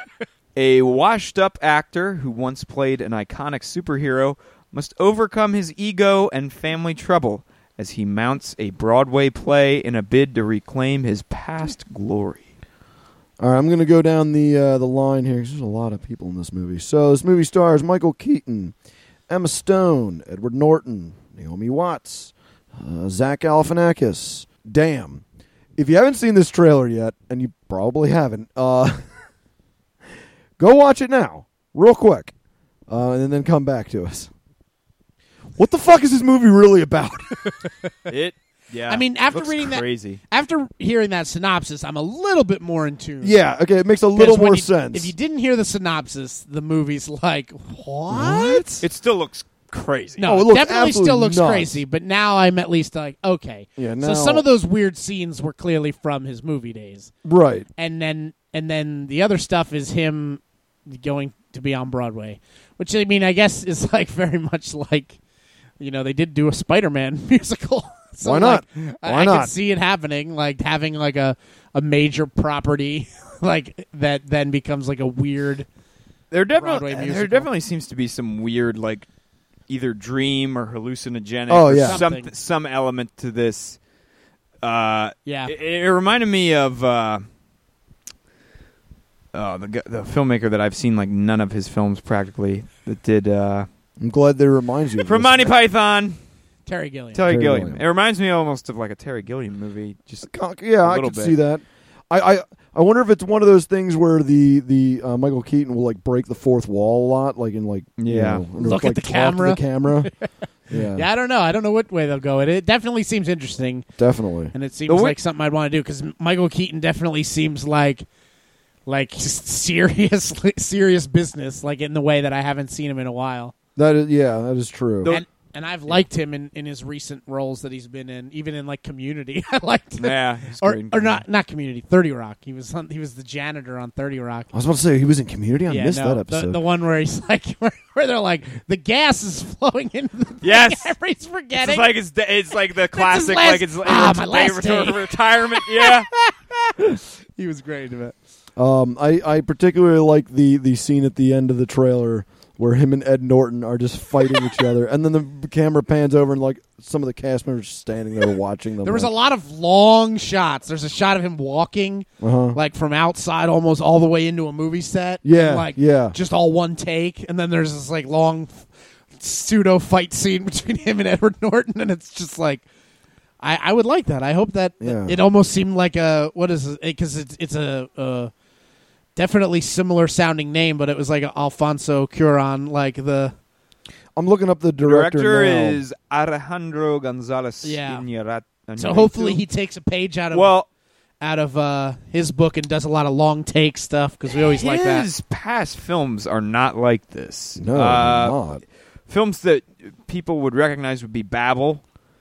A washed up actor who once played an iconic superhero must overcome his ego and family trouble as he mounts a Broadway play in a bid to reclaim his past glory. All right, I'm going to go down the uh, the line here 'cause there's a lot of people in this movie. So this movie stars Michael Keaton, Emma Stone, Edward Norton, Naomi Watts, uh, Zach Galifianakis. Damn, if you haven't seen this trailer yet, and you probably haven't, uh, go watch it now, real quick, uh, and then come back to us. What the fuck is this movie really about? It, yeah. I mean, after looks reading that- crazy. After hearing that synopsis, I'm a little bit more in tune. yeah, okay, it makes a 'Cause little when more you- sense. If you didn't hear the synopsis, the movie's like, what? what? It still looks crazy. No, Oh, it it looks definitely absolutely still looks nuts. crazy, but now I'm at least like, okay. Yeah, now- so some of those weird scenes were clearly from his movie days. right. And then and then the other stuff is him going to be on Broadway, which I mean, I guess is like very much like you know, they did do a Spider-Man musical. So, Why not? like, Why I, I not? could see it happening, like having like a, a major property like that then becomes like a weird There Broadway definitely there musical. definitely seems to be some weird like either dream or hallucinogenic Oh, or yeah. some Something. some element to this. Uh, yeah. it, it reminded me of uh, uh, the gu- the filmmaker that I've seen like none of his films practically that did uh, I'm glad they remind you of from this. Monty Python Terry Gilliam. Terry Terry Gilliam. Gilliam. It reminds me almost of like a Terry Gilliam movie. Just Con- yeah, A I little could bit. see that. I, I I wonder if it's one of those things where the the uh, Michael Keaton will like break the fourth wall a lot, like in like you Yeah. know, Look like, at the talk to camera. the camera. yeah, Yeah, I don't know. I don't know what way they'll go. It, it definitely seems interesting, definitely. and it seems The way- like something I'd want to do because Michael Keaton definitely seems like like serious serious business, like in the way that I haven't seen him in a while. That is yeah, that is true. The- And and I've liked him in, in his recent roles that he's been in, even in like Community. I liked him. yeah, he's Or, great. or not not community thirty rock he was on, he was the janitor on thirty rock I was about to say he was in Community. I yeah missed no, that episode. The, the one where he's like where, where they're like the gas is flowing into the Yes. he's It's forgetting just like it's de- it's like the classic last- like it's like Ah, it's my day last for- day. for retirement. Yeah. he was great in it um, I I particularly like the the scene at the end of the trailer where him and Ed Norton are just fighting each other, and then the camera pans over and like some of the cast members standing there watching them. There was a like, lot of long shots. There's a shot of him walking, Uh-huh. like from outside almost all the way into a movie set. Yeah, And, like yeah. just all one take. And then there's this like long pseudo fight scene between him and Edward Norton, and it's just like. I, I would like that. I hope that Yeah. it almost seemed like a what is it? Because it's it's a, a definitely similar sounding name, but it was like Alfonso Cuarón, like the I'm looking up the director. director, now. is Alejandro Gonzalez Yeah. Iñárritu. so hopefully he takes a page out of well out of uh, his book and does a lot of long take stuff because we always his like that. past films are not like this. no, Uh, not films that people would recognize would be Babel,